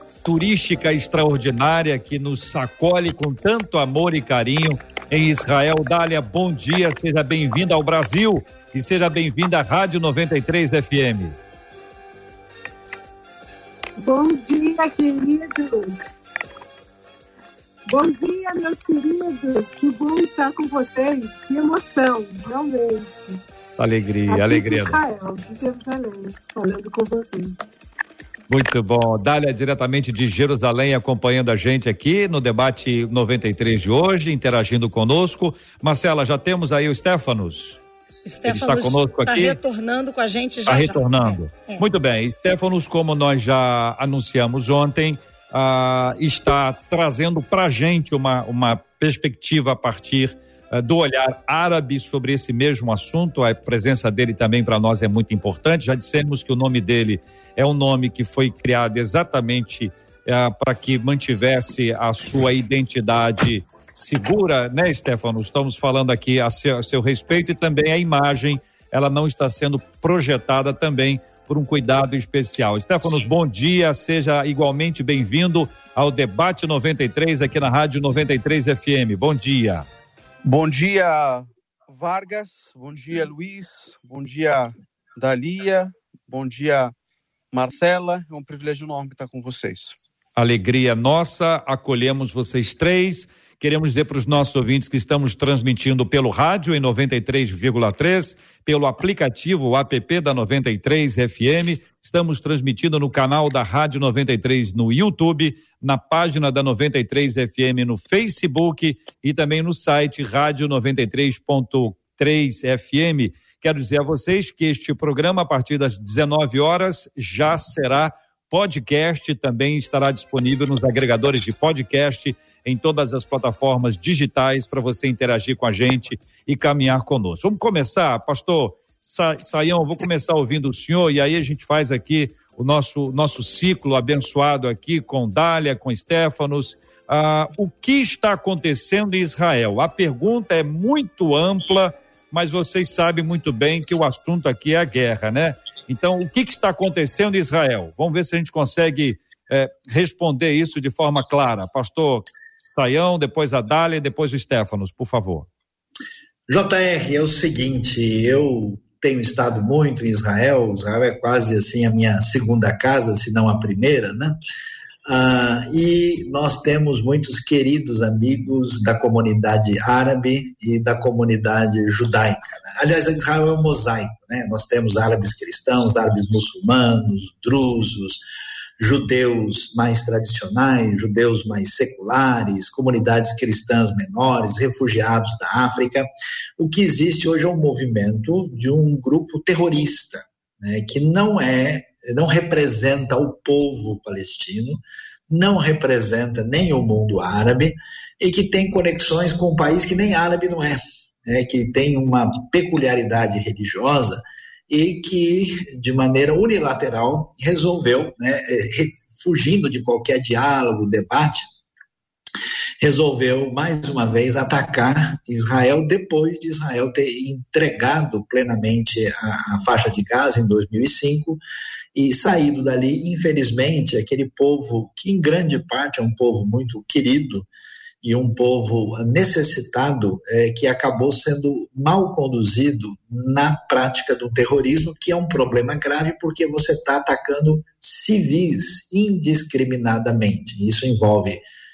turística extraordinária que nos acolhe com tanto amor e carinho em Israel. Dália, bom dia, seja bem-vinda ao Brasil e seja bem-vinda à Rádio 93 FM. Bom dia, queridos. Bom dia, meus queridos. Que bom estar com vocês. Que emoção, realmente. Alegria, Aqui alegria. De Israel, de Jerusalém, falando com vocês. Muito bom. Dália, diretamente de Jerusalém, acompanhando a gente aqui no debate 93 de hoje, interagindo conosco. Marcela, já temos aí o Stefanos. Stefanos Ele está conosco Está aqui. retornando com a gente já. Está já. retornando. É, é. Muito bem. Stefanos, como nós já anunciamos ontem, ah, está trazendo para a gente uma, uma perspectiva a partir ah, do olhar árabe sobre esse mesmo assunto. A presença dele também para nós é muito importante. Já dissemos que o nome dele é um nome que foi criado exatamente ah, para que mantivesse a sua identidade segura, né, Stefano? Estamos falando aqui a seu, a seu respeito e também a imagem, ela não está sendo projetada também por um cuidado especial. Stefanos, bom dia, seja igualmente bem-vindo ao Debate 93 aqui na Rádio 93 FM. Bom dia. Bom dia, Vargas. Bom dia, Luiz. Bom dia, Dalia. Bom dia, Marcela. É um privilégio enorme estar com vocês. Alegria nossa, acolhemos vocês três. Queremos dizer para os nossos ouvintes que estamos transmitindo pelo rádio em 93,3, pelo aplicativo app da 93 FM. Estamos transmitindo no canal da Rádio 93 no YouTube, na página da 93 FM no Facebook e também no site rádio 93.3 FM. Quero dizer a vocês que este programa, a partir das 19 horas, já será podcast, também estará disponível nos agregadores de podcast em todas as plataformas digitais para você interagir com a gente e caminhar conosco. Vamos começar, pastor Sa Saião, vou começar ouvindo o senhor e aí a gente faz aqui o nosso, nosso ciclo abençoado aqui com Dália, com Stefanos. Ah, o que está acontecendo em Israel? A pergunta é muito ampla, mas vocês sabem muito bem que o assunto aqui é a guerra, né? Então, o que, que está acontecendo em Israel? Vamos ver se a gente consegue eh, responder isso de forma clara. Pastor Saião, depois a Dália depois o Stefanos, por favor. JR, é o seguinte, eu tenho estado muito em Israel, Israel é quase assim a minha segunda casa, se não a primeira, né? Ah, e nós temos muitos queridos amigos da comunidade árabe e da comunidade judaica. Né? Aliás, Israel é um mosaico, né? Nós temos árabes cristãos, árabes muçulmanos, drusos, judeus mais tradicionais, judeus mais seculares, comunidades cristãs menores, refugiados da África. O que existe hoje é um movimento de um grupo terrorista, né, que não é, não representa o povo palestino, não representa nem o mundo árabe e que tem conexões com um país que nem árabe não é, né, que tem uma peculiaridade religiosa e que, de maneira unilateral, resolveu, né, é, fugindo de qualquer diálogo, debate, resolveu mais uma vez atacar Israel depois de Israel ter entregado plenamente a, a faixa de Gaza em 2005 e saído dali, infelizmente, aquele povo que em grande parte é um povo muito querido e um povo necessitado é, que acabou sendo mal conduzido na prática do terrorismo, que é um problema grave porque você está atacando civis indiscriminadamente. Isso envolve